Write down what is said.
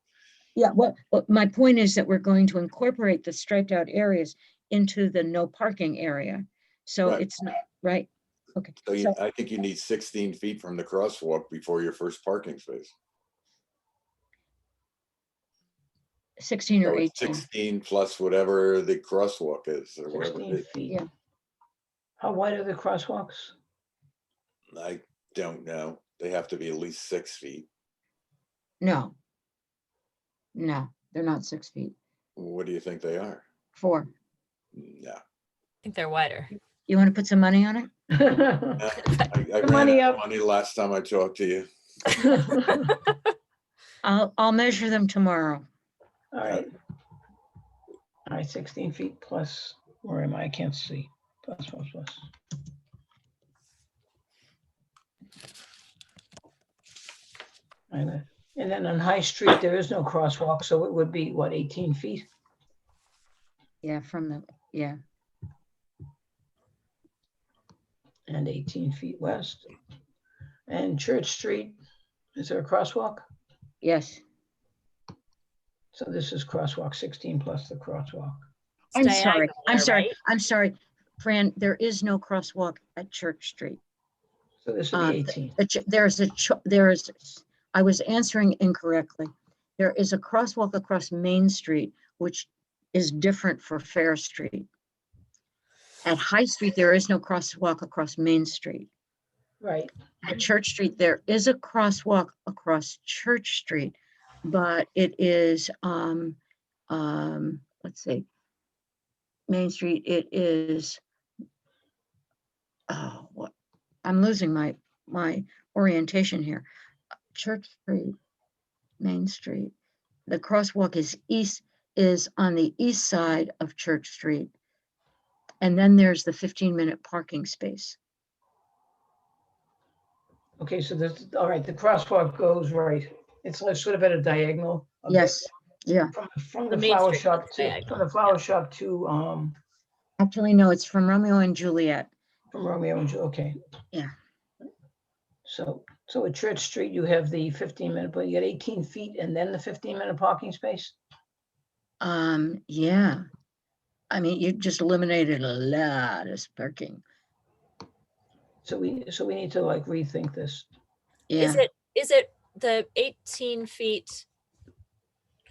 Yeah, well, well, my point is that we're going to incorporate the striped out areas into the no parking area. So Right. it's not, right? Okay, So you, so, I think you need sixteen feet from the crosswalk before your first parking space. sixteen or So it's eighteen, Sixteen plus whatever the crosswalk is or whatever. 16 it- feet. yeah. How wide are the crosswalks? I don't know. They have to be at least six feet. no. No, they're not six feet, What do you think they are? four. No. I think they're wider. You want to put some money on it? No, I I The ran money out of up. money last time I talked to you. All I'll, I'll measure them tomorrow. right. All right, 16 feet plus, where am I? I can't see. Plus, plus, plus. And then- and then on High Street, there is no crosswalk, so it would be, what, 18 feet? Yeah, from the, yeah, and 18 feet west. And Church Street, is there a crosswalk? yes. So this is crosswalk 16 plus the crosswalk. I'm Stay sorry, angle I'm there, sorry, right? I'm sorry. Fran, there is no crosswalk at Church Street. So this would Uh, be 18. The ch- There's a, cho- there is, I was answering incorrectly. There is a crosswalk across Main Street, which is different for Fair Street. At High Street, there is no crosswalk across Main Street. Right, At Church Street, there is a crosswalk across Church Street, but it is, um, um, let's see. Main Street, it is. Oh, what, I'm losing my, my orientation here. Church Street, Main Street. The crosswalk is east, is on the east side of Church Street. And then there's the fifteen minute parking space. okay, so this, all right, the crosswalk goes right. It's like sort of at a diagonal. a bit Yes, yeah. From, from the The Main flower Street shop looks to, diagonal, from the flower shop to, um, Actually, no, it's from Romeo and Juliet. from Romeo and Juliet, okay. Yeah. So, so at Church Street, you have the 15 minute, but you get 18 feet and then the 15 minute parking space? Um, yeah. I mean, you just eliminated a lot of parking. So we, so we need to like rethink this. Yeah, Is it, is it the eighteen feet?